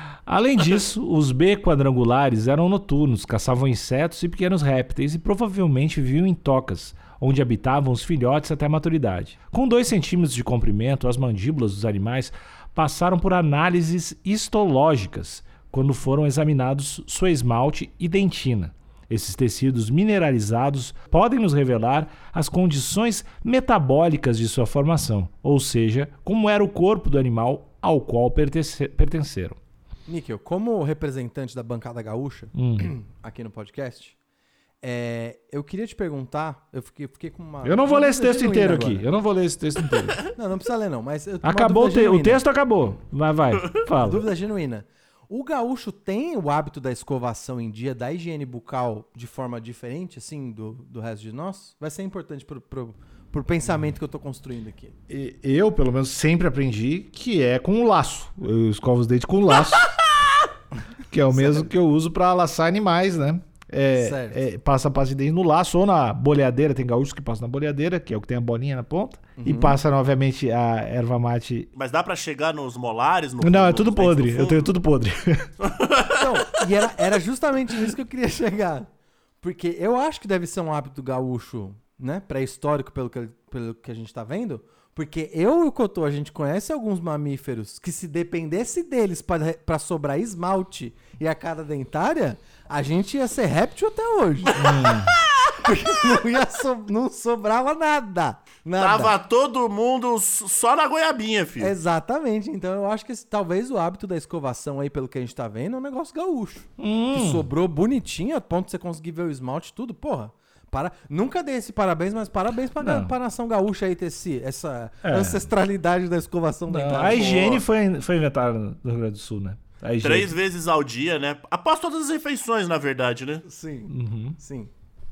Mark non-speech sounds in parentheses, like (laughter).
Além disso, os B quadrangulares eram noturnos, caçavam insetos e pequenos répteis e provavelmente viviam em tocas, onde habitavam os filhotes até a maturidade. Com 2 centímetros de comprimento, as mandíbulas dos animais passaram por análises histológicas quando foram examinados sua esmalte e dentina. Esses tecidos mineralizados podem nos revelar as condições metabólicas de sua formação, ou seja, como era o corpo do animal ao qual pertence- pertenceram. Níquel, como representante da bancada gaúcha Hum. (clears throat) aqui no podcast, é, eu queria te perguntar. Eu fiquei, fiquei com uma. Eu não vou uma ler esse dúvida texto inteiro genuína aqui. agora. Eu não vou ler esse texto inteiro. Não, não precisa ler, não. Mas eu- uma Acabou o, dúvida te- o genuína. texto, acabou. Vai, vai. Fala. Dúvida genuína. O gaúcho tem o hábito da escovação em dia, da higiene bucal de forma diferente, assim, do, do resto de nós? Vai ser importante pro, pro, pro pensamento que eu tô construindo aqui. E- Eu, pelo menos, sempre aprendi que é com o laço. Eu escovo os dentes com o (laughs) laço. que é o mesmo que eu uso pra laçar animais, né? É, Certo. é, passa a pasta de dente no laço ou na boleadeira. Tem gaúchos que passam na boleadeira, que é o que tem a bolinha na ponta. E passa, obviamente, a erva mate. Mas dá pra chegar nos molares? No Não, fundo, é tudo nos dentes podre. no Eu tenho fundo? tudo podre. Então, e era, era justamente nisso que eu queria chegar. Porque eu acho que deve ser um hábito gaúcho, né? Pré-histórico, pelo que, pelo que a gente tá vendo. Porque eu e o Cotô, a gente conhece alguns mamíferos que se dependesse deles pra pra sobrar esmalte e a cara dentária, a gente ia ser réptil até hoje. (laughs) Porque não, ia so- não sobrava nada. nada. Tava todo mundo s- só na goiabinha, filho. Exatamente. Então eu acho que esse- talvez o hábito da escovação aí, pelo que a gente tá vendo, é um negócio gaúcho. Hum. Que sobrou bonitinho, a ponto de você conseguir ver o esmalte e tudo, porra. Para... Nunca dei esse parabéns, mas parabéns pra, ga- Não. pra nação gaúcha aí ter esse, essa É. ancestralidade da escovação dentária. a higiene foi, foi inventada no Rio Grande do Sul, né? A higiene. Três vezes ao dia, né? Após todas as refeições, na verdade, né? Sim. Uhum. Sim.